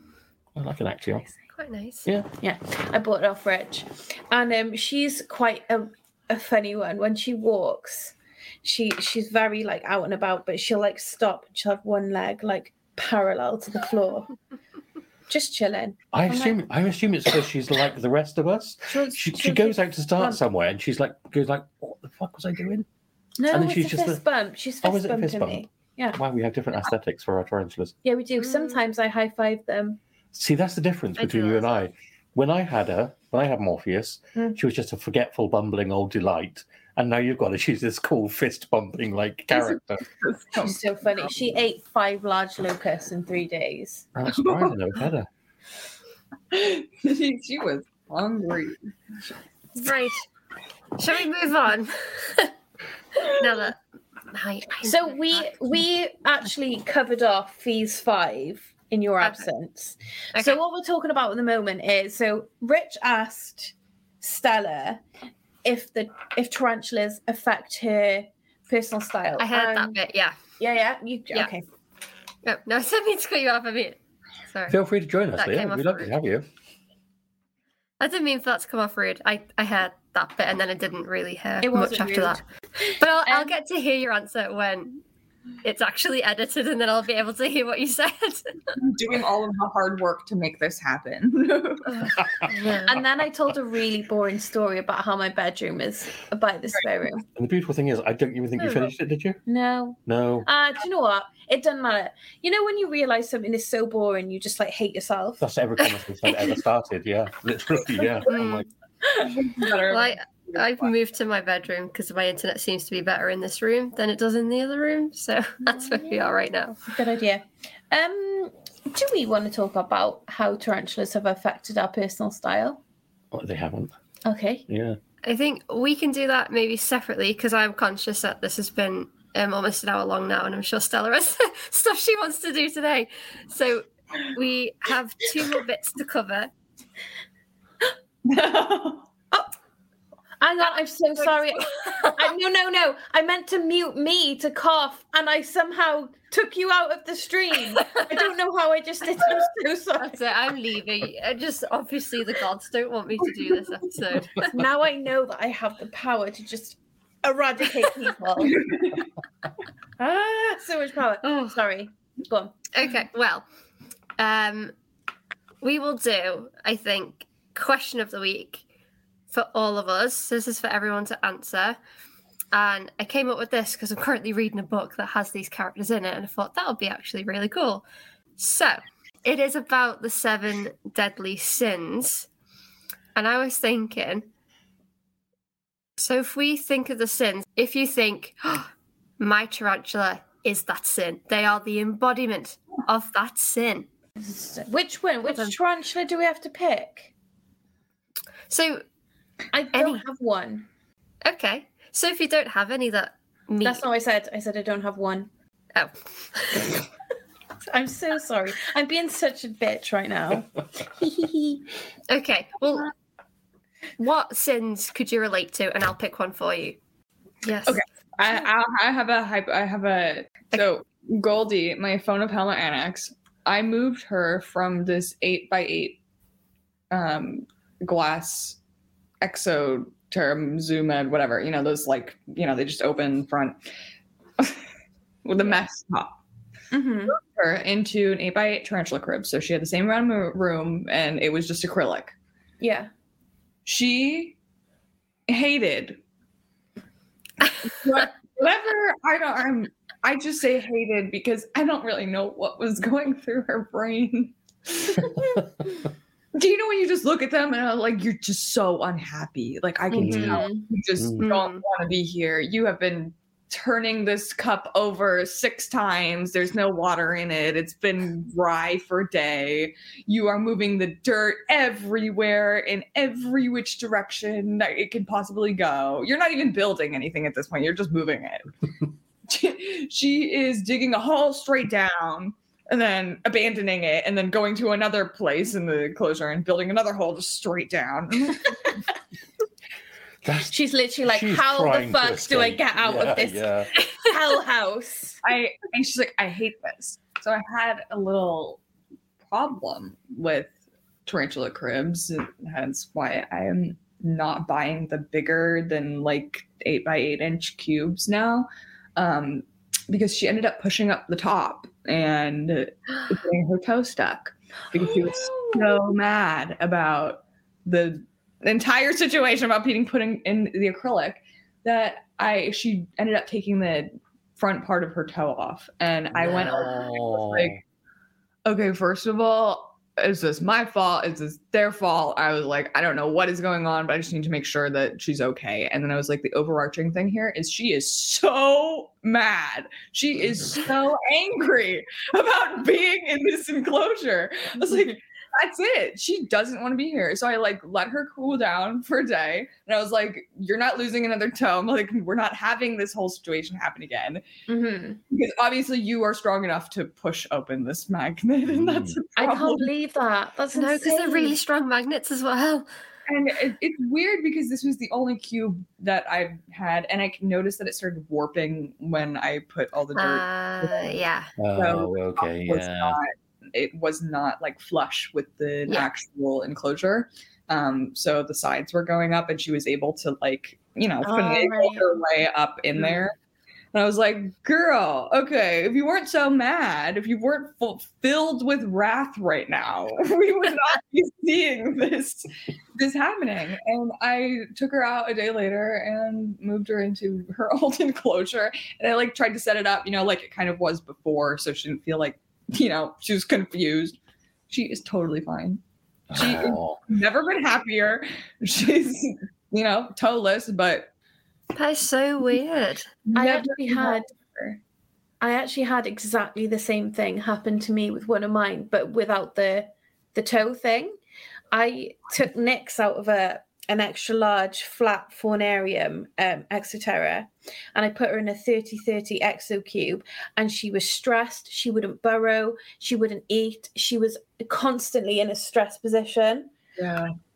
I like an Axiom. quite nice. Yeah. Yeah. I bought it off Rich, and um, she's quite a, a funny one. When she walks, she she's very like out and about, but she'll like stop. and She'll have one leg like parallel to the floor, just chilling. I I'm like- assume I assume it's because she's like the rest of us. She'll, She, she she'll goes out to start bump. somewhere and she's like goes like, What the fuck was I doing? No, and then it's she's a just fist the- bump. She's Oh, fist is it a fist bump? me. Yeah, Wow, we have different aesthetics for our tarantulas. yeah, we do. Mm. Sometimes I high five them. See, that's the difference I between you and. I. When I had her, when I had Morpheus, Mm. she was just a forgetful, bumbling old delight. And now you've got her, she's this cool fist bumping like character. She's so funny. She ate five large locusts in three days. That's surprising, never had her. she, she was hungry. Right. Shall we move on? now that I, I So we that. we actually covered off fees five in your Okay. absence. Okay. So what we're talking about at the moment is so Rich asked Stella if the if tarantulas affect her personal style. I heard that bit. Yeah. Yeah, yeah. You Yeah. okay? No, no, I didn't to cut you off. a bit. sorry. Feel free to join us, That Leah. We'd love to have you. I didn't mean for that to come off rude. I, I heard that bit and then I didn't really hear It much after rude. that. But I'll, I'll Um, get to hear your answer when it's actually edited and then I'll be able to hear what you said. I'm doing all of the hard work to make this happen. And then I told a really boring story about how my bedroom is about the spare room. And the beautiful thing is, I don't even think you Oh. finished it, did you? No. No. Uh, do you know what? It doesn't matter. You know when you realize something is so boring, you just like hate yourself. That's every conversation I've ever started. Yeah, literally. Yeah. I'm like, Better. Well, I, I've moved to my bedroom because my internet seems to be better in this room than it does in the other room. So that's where we are right now. Good idea. Um, do we want to talk about how tarantulas have affected our personal style? oh, they haven't. Okay. Yeah. I think we can do that maybe separately because I'm conscious that this has been um, almost an hour long now, and I'm sure Stella has stuff she wants to do today. So we have two more bits to cover. Hang on, I'm so sorry. I, no, no, no. I meant to mute me to cough, and I somehow took you out of the stream. I don't know how I just did. I'm so sorry. That's it. I'm leaving. I just obviously the gods don't want me to do this episode. Now I know that I have the power to just eradicate people. ah, so much power. Oh, Sorry. Go on. Okay, well, um, we will do, I think, question of the week for all of us. So this is for everyone to answer. And I came up with this because I'm currently reading a book that has these characters in it, and I thought that would be actually really cool. So it is about the seven deadly sins. And I was thinking, so if we think of the sins, if you think, my tarantula is that sin, they are the embodiment of that sin. Which one? Which tarantula do we have to pick? So, I don't Any. have one. okay. So if you don't have any that meet, That's not what I said. I said I don't have one. oh. I'm so sorry. I'm being such a bitch right now. okay. Well, what sins could you relate to? And I'll pick one for you. Yes. Okay. I, I I have a hype. I have a so Goldie, my Aphonopelma anax. I moved her from this eight by eight um glass exoterm zoom ed whatever you know those like you know they just open front with a mesh top. Hmm her into an eight by eight tarantula crib so she had the same round mo- room and it was just acrylic. Yeah. she hated whatever i don't i'm i just say hated because i don't really know what was going through her brain do you know when you just look at them and are like you're just so unhappy like i can Mhm. tell you just Mhm. don't want to be here you have been turning this cup over six times there's no water in it it's been dry for a day you are moving the dirt everywhere in every which direction that it can possibly go. You're not even building anything at this point, you're just moving it. she is digging a hole straight down. And then abandoning it and then going to another place in the enclosure and building another hole just straight down. That's She's literally like, she's how the fuck do I get out Yeah, of this Yeah. hell house? I and she's like, I hate this. So I had a little problem with tarantula cribs, and hence why I am not buying the bigger than like eight by eight inch cubes now. Um, because she ended up pushing up the top and getting her toe stuck because she was oh. so mad about the entire situation about being putting in the acrylic that I she ended up taking the front part of her toe off and I went Oh. like okay first of all is this my fault? Is this their fault? I was like I don't know what is going on but I just need to make sure that she's okay. And then I was like the overarching thing here is she is so mad. She is so angry about being in this enclosure. I was like that's it. She doesn't want to be here. So I like let her cool down for a day. And I was like, you're not losing another toe. I'm like, we're not having this whole situation happen again. Mhm. Because obviously you are strong enough to push open this magnet. And that's a I problem. can't believe that. That's No, because they're really strong magnets as well. And it, it's weird because this was the only cube that I've had. And I noticed that it started warping when I put all the dirt. Uh, yeah. Oh, okay, was yeah. not it was not like flush with the Yeah. actual enclosure. Um, so the sides were going up and she was able to like, you know, Oh, right. her way up in Mhm. there. And I was like, girl, okay, if you weren't so mad, if you weren't full, filled with wrath right now, we would not be seeing this this happening. And I took her out a day later and moved her into her old enclosure. And I like tried to set it up, you know, like it kind of was before, so she didn't feel like, you know, she was confused. She is totally fine. She- Oh. Never been happier. She's, you know, toeless, but That is so weird. I actually had happier. I actually had exactly the same thing happen to me with one of mine, but without the the toe thing. I took Nyx out of a an extra large flat faunarium um, exoterra and I put her in a 30-30 exo cube and she was stressed. She wouldn't burrow. She wouldn't eat. She was constantly in a stress position. Yeah.